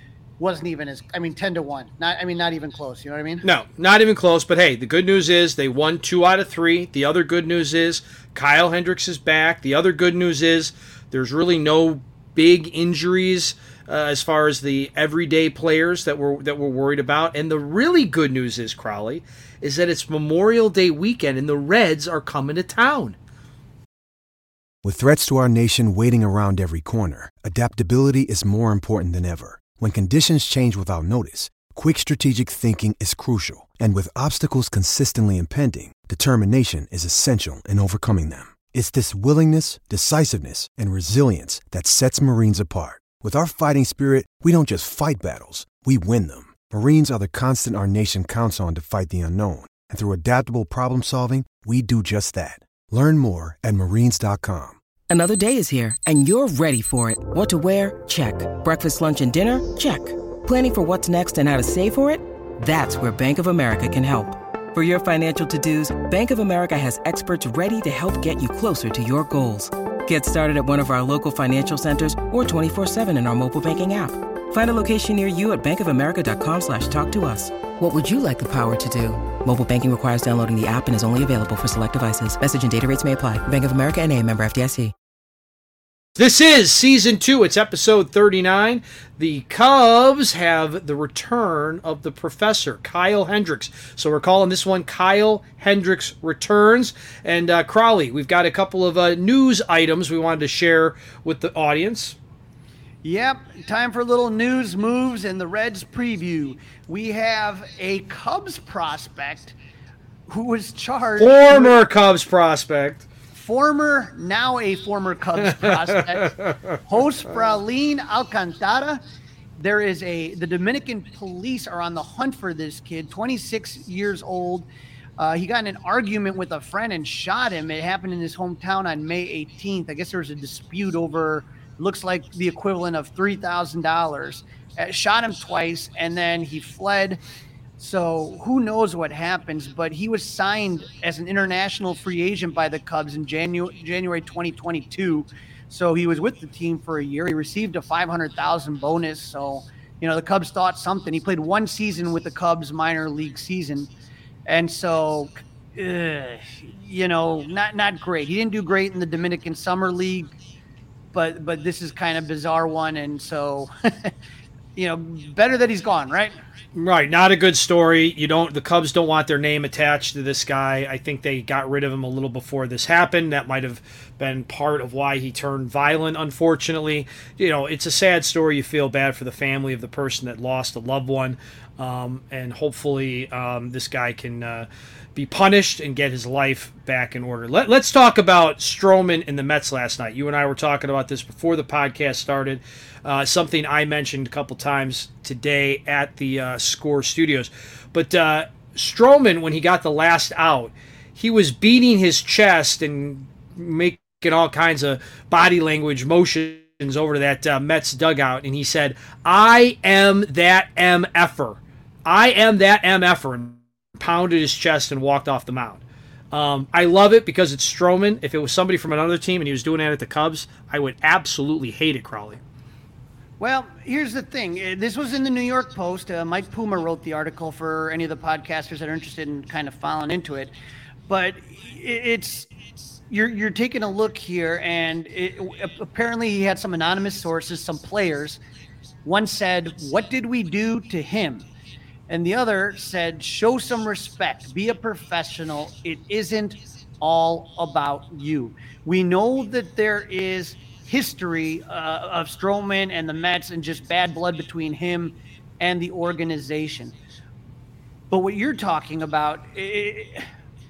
wasn't even as I mean ten to one. Not I mean not even close. You know what I mean? No, not even close. But hey, the good news is they won two out of three. The other good news is Kyle Hendricks is back. The other good news is there's really no big injuries uh, as far as the everyday players that we're that we're worried about. And the really good news is Crowley is that it's Memorial Day weekend and the Reds are coming to town. With threats to our nation waiting around every corner, adaptability is more important than ever. When conditions change without notice, quick strategic thinking is crucial. And with obstacles consistently impending, determination is essential in overcoming them. It's this willingness, decisiveness, and resilience that sets Marines apart. With our fighting spirit, we don't just fight battles, we win them. Marines are the constant our nation counts on to fight the unknown. And through adaptable problem solving, we do just that. Learn more at marines.com. Another day is here, and you're ready for it. What to wear? Check. Breakfast, lunch, and dinner? Check. Planning for what's next and how to save for it? That's where Bank of America can help. For your financial to dos, Bank of America has experts ready to help get you closer to your goals. Get started at one of our local financial centers or 24-7 in our mobile banking app. Find a location near you at bankofamerica.com slash talk to us. What would you like the power to do? Mobile banking requires downloading the app and is only available for select devices. Message and data rates may apply. Bank of America and a member FDIC. This is season two. It's episode 39. The Cubs have the return of the professor, Kyle Hendricks. So we're calling this one Kyle Hendricks Returns. And uh, Crawley, we've got a couple of uh, news items we wanted to share with the audience. Yep, time for a little news moves and the Reds preview. We have a Cubs prospect who was charged. Former Cubs prospect former, now a former Cubs prospect, host Fraulein Alcantara. There is a the Dominican police are on the hunt for this kid, 26 years old. Uh, he got in an argument with a friend and shot him. It happened in his hometown on May 18th. I guess there was a dispute over looks like the equivalent of three thousand uh, dollars. Shot him twice, and then he fled. So who knows what happens? But he was signed as an international free agent by the Cubs in January January 2022. So he was with the team for a year. He received a 500,000 bonus. So you know the Cubs thought something. He played one season with the Cubs minor league season, and so uh, you know not not great. He didn't do great in the Dominican Summer League, but but this is kind of bizarre one, and so you know better that he's gone, right? Right, not a good story. You don't the Cubs don't want their name attached to this guy. I think they got rid of him a little before this happened. That might have been part of why he turned violent unfortunately. You know, it's a sad story. You feel bad for the family of the person that lost a loved one. Um, and hopefully um, this guy can uh, be punished and get his life back in order. Let, us talk about Stroman and the Mets last night. You and I were talking about this before the podcast started. Uh, something I mentioned a couple times today at the uh, Score Studios. But uh, Stroman, when he got the last out, he was beating his chest and making all kinds of body language motions over to that uh, Mets dugout, and he said, "I am that MFer. I am that MFer," pounded his chest and walked off the mound. Um, I love it because it's Stroman. If it was somebody from another team and he was doing that at the Cubs, I would absolutely hate it, Crawley. Well, here's the thing. Uh, this was in the New York Post. Uh, Mike Puma wrote the article for any of the podcasters that are interested in kind of following into it. But it's you're you're taking a look here, and it, apparently he had some anonymous sources, some players. One said, "What did we do to him?" And the other said, "Show some respect. Be a professional. It isn't all about you. We know that there is." history uh, of Stroman and the Mets and just bad blood between him and the organization. But what you're talking about, it,